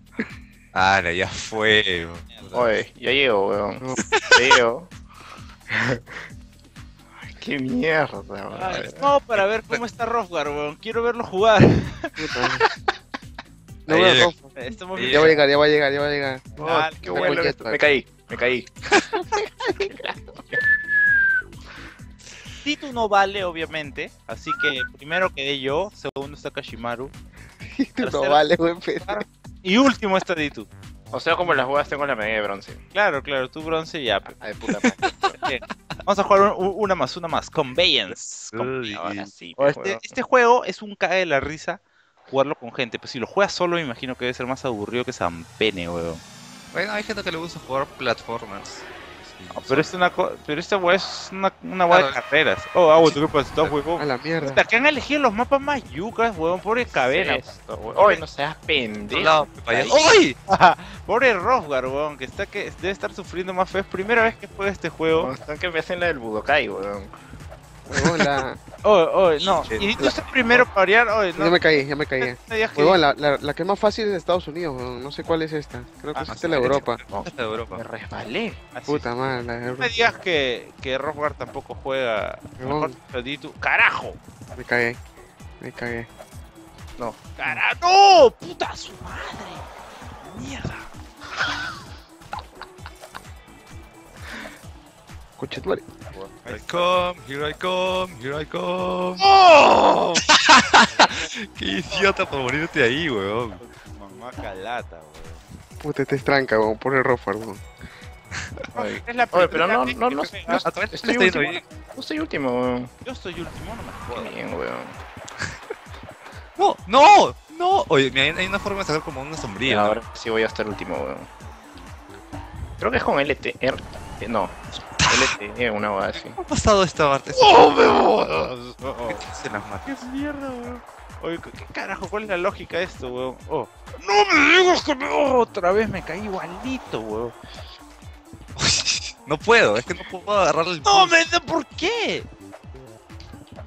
Ah, ya fue. bro. Oye, ya llego, weón. No. Ya llego. Qué mierda, weón. No, para ver cómo está Rofgar, weón. Quiero verlo jugar. No Ahí Ya va a llegar, ya va a llegar, ya va a llegar. Oh, Ah, qué me bueno Me caí, me caí. Titu no vale, obviamente. Así que primero quedé yo, segundo está Kashimaru. Tú no vale, güey. pero- Y último está Titu. O sea, como las jugadas tengo la medalla de bronce. Claro, claro, tú bronce y ya. pues. Ay, puta madre. Vamos a jugar un- una más, una más. Conveyance. Uy, Ahora sí, O pues, este, este juego es un cae de la risa jugarlo con gente. Pues si lo juegas solo, me imagino que debe ser más aburrido que Zampene, weón. Bueno, hay gente que le gusta jugar platformers. No, pero esta una co- pero esta weá es una, una weá de carreras. Oh, ah, ¿tú qué pasa? ¿Estás A huevón? la mierda. Puta, que han elegido los mapas más yucas, weón. Pobre weón. Oye, no seas pendejo. ¡Uy! Pobre Rosgar, weón. Que está que debe estar sufriendo más feo. Es primera vez que juega este juego. Están que me hacen la del Budokai, weón. Huevón, la... Oh, oh, no. Y tú estás primero para variar. Oh, no, Ya me caí, ya me caí. no Huevón, la, la, la que es más fácil es de Estados Unidos. No sé cuál es esta. Creo que Ah, es esta de la Europa. Esta es de Europa. Me resbalé. Así. Puta madre, la de No me digas que, que Rosgar tampoco juega. Mejor Titu. ¡Carajo! Me cagué. Me cagué. ¡Carajo! ¡No! ¡Puta su madre! ¡Mierda! Coche tu madre. Here I come, here I come, here I come. ¡Oh! Qué idiota por morirte ahí, weón. Mamá calata, weón. Puta, te estranca, huevón. Por el. Oye, Es la Oye, pero no, primera no, no, no, estoy último. No soy último, weón. Yo soy último, no me jodas. bien, weón. No, no, no. Oye, mira, hay una forma de sacar como una sombrilla. ¿no? ahora sí voy a estar último, weón. Creo que es con LT. R- eh, no, LT, una hueá así. ¿Cómo ha pasado esta parte? ¡Oh, me jodas! Oh, ¿Qué se las mata? ¡Qué mierda, weón! Oye, ¿qué qué carajo? ¿Cuál es la lógica de esto, weón? Oh. ¡No me digas que me... oh, otra vez me caí igualito, weón! No puedo, es que no puedo agarrarle el ¡No me... ¿Por qué?